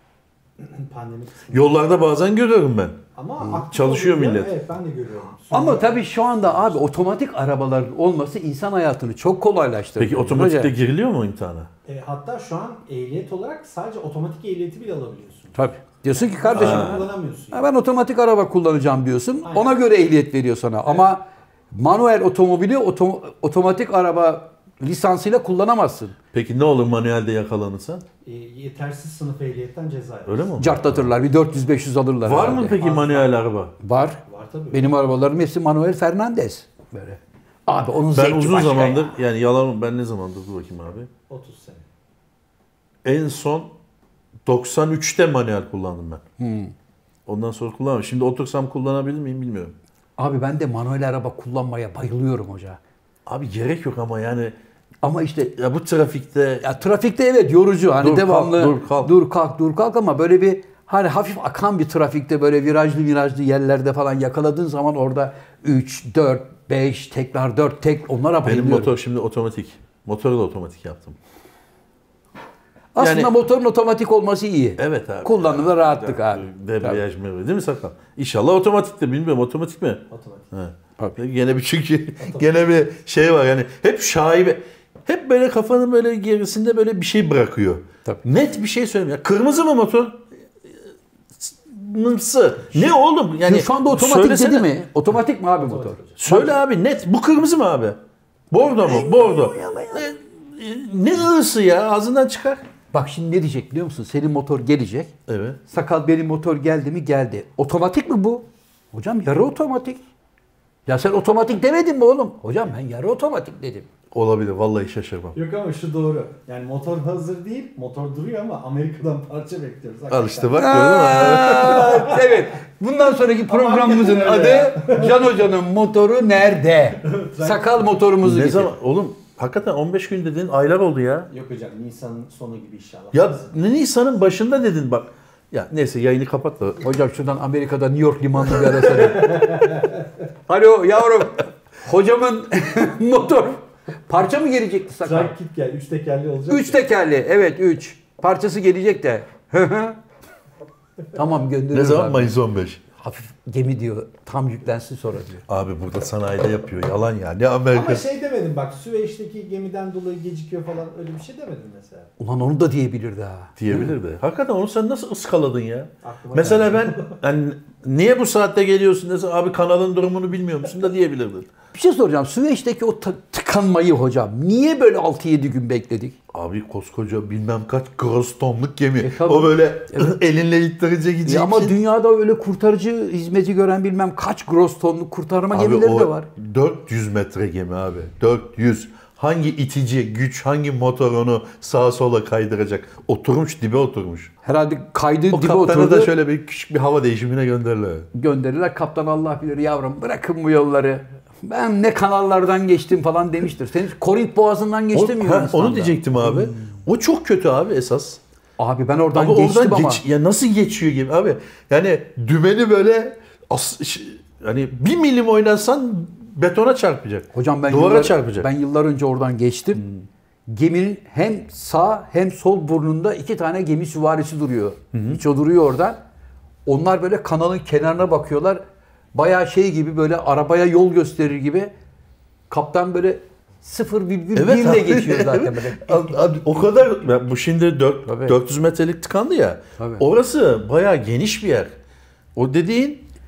pandemi kısmı. Yollarda bazen görüyorum ben. Ama aktif Çalışıyor olduğunda- millet. Evet ben de görüyorum. Ama tabii şu anda abi otomatik arabaların olması insan hayatını çok kolaylaştırdı. Peki otomatikte Hocam, giriliyor mu imtihana? E, hatta şu an ehliyet olarak sadece otomatik ehliyeti bile alabiliyorsun. Tabii. Diyorsun ki kardeşim Sen kullanamıyorsun. Ha, Ben otomatik araba kullanacağım diyorsun. Aynen. Ona göre ehliyet veriyor sana. Ama manuel otomobili otom- otomatik araba lisansıyla kullanamazsın. Peki ne olur manuelde yakalanırsa? E, yetersiz sınıf ehliyetten ceza yersin. Öyle mi? olur? Cartlatırlar. Bir 400-500 alırlar. Var herhalde. mı peki manuel araba? Var. Var tabii. Benim arabalarım hepsi manuel Fernandez. Böyle. Abi onun Ben zevki uzun başka zamandır ya. yani yalan ben ne zamandır dur bakayım abi. 30 sene. En son 93'te manuel kullandım ben. Hmm. Ondan sonra kullanmadım. Şimdi otursam kullanabilir miyim bilmiyorum. Abi ben de manuel araba kullanmaya bayılıyorum hoca. Abi gerek yok ama yani Ama işte ya bu trafikte ya trafikte evet yorucu hani Dur, kalk, devamlı dur, kalk. dur kalk dur kalk ama böyle bir hani hafif akan bir trafikte böyle virajlı virajlı yerlerde falan yakaladığın zaman orada 3 4 5 tekrar 4 tek onlara benim bayılıyorum. motor şimdi otomatik. Motoru da otomatik yaptım. Aslında yani- motorun otomatik olması iyi. Evet abi. Kullanımda rahatlık abi. Debriyaj mı? Değil mi sakal? İnşallah otomatiktir. Bilmiyorum otomatik mi? Otomatik. He. Tabii. Gene bir çünkü gene bir şey var yani hep şaibe hep böyle kafanın böyle gerisinde böyle bir şey bırakıyor. Tabii. Net bir şey söylemiyor. Kırmızı mı motor? Mımsı. Ne oğlum? Yani Yani şu anda otomatik söylesene. dedi mi? Otomatik mi abi motor? Söyle abi net. Bu kırmızı mı abi? Bordo mu? Bordo. E, e, Ne ısı ya? Ağzından çıkar. Bak şimdi ne diyecek biliyor musun? Senin motor gelecek. Evet. Sakal benim motor geldi mi geldi. Otomatik mi bu? Hocam yarı otomatik. Ya sen otomatik demedin mi oğlum? Hocam ben yarı otomatik dedim. Olabilir. Vallahi şaşırmam. Yok ama şu doğru. Yani motor hazır değil, motor duruyor ama Amerika'dan parça bekliyoruz. Al hakikaten. işte bak gördün mü? Aa, evet. Bundan sonraki programımızın Hakikaten adı öyle ya. Can Hoca'nın motoru nerede? Sakal motorumuzu Ne getir. zaman? Oğlum hakikaten 15 gün dediğin aylar oldu ya. Yok hocam Nisan'ın sonu gibi inşallah. Ya Nisan'ın başında dedin bak. Ya neyse yayını kapat da. Hocam şuradan Amerika'da New York limanını bir arasana. Alo yavrum. Hocamın motor parça mı gelecekti sakal? Drag kit gel, üç tekerli olacak. Üç tekerli. Evet üç. Parçası gelecek de. tamam gönderiyorum. Ne zaman? abi. Mayıs 15. Hafif gemi diyor. Tam yüklensin sonra diyor. Abi burada sanayide yapıyor. Yalan ya. Ne Ama Amerika. şey demedim bak Süveyş'teki gemiden dolayı gecikiyor falan öyle bir şey demedim mesela. Ulan onu da diyebilirdi ha. diyebilir de. Hakikaten onu sen nasıl ıskaladın ya? Aklıma Mesela ben hani niye bu saatte geliyorsun desen abi kanalın durumunu bilmiyor musun da diyebilirdin. Bir şey soracağım. Süveyş'teki o tı- tıkanmayı hocam niye böyle 6-7 gün bekledik? Abi koskoca bilmem kaç gross tonluk gemi. E, tabii. o böyle elinle ittirince Ya gidecek. E, ama dünyada öyle kurtarıcı hizmeti gören bilmem kaç gross tonluk kurtarma gemileri de var. 400 metre gemi abi. 400. Hangi itici güç, hangi motor onu sağa sola kaydıracak? Oturmuş dibe oturmuş. Herhalde kaydı O dibe kaptana oturdu. da şöyle bir küçük bir hava değişimine gönderilir. Gönderirler kaptan Allah bilir yavrum bırakın bu yolları. Ben ne kanallardan geçtim falan demiştir. Sen hiç Korint Boğazı'ndan O- geçtin mi ha, Yunanistan'da? onu diyecektim abi. O çok kötü abi esas. Abi Hmm. ben oradan Ama geçtim oradan ama. geç, ya nasıl geçiyor gibi abi. Yani dümeni böyle as, ş- hani bir milim oynarsan betona çarpacak. Hocam ben duvara yıllar, çarpacak. Hmm. ben yıllar önce oradan geçtim. Geminin hem sağ hem sol burnunda iki tane gemi süvarisi duruyor. Hiç o duruyor orada. Onlar böyle kanalın kenarına bakıyorlar. Bayağı şey gibi böyle arabaya yol gösterir gibi. Kaptan böyle 0,1 Evet ile abi. geçiyor zaten böyle. Abi, abi o kadar ya bu şimdi dört- Tabii. 400 metrelik tıkandı ya. Tabii. Orası bayağı geniş bir yer. O dediğin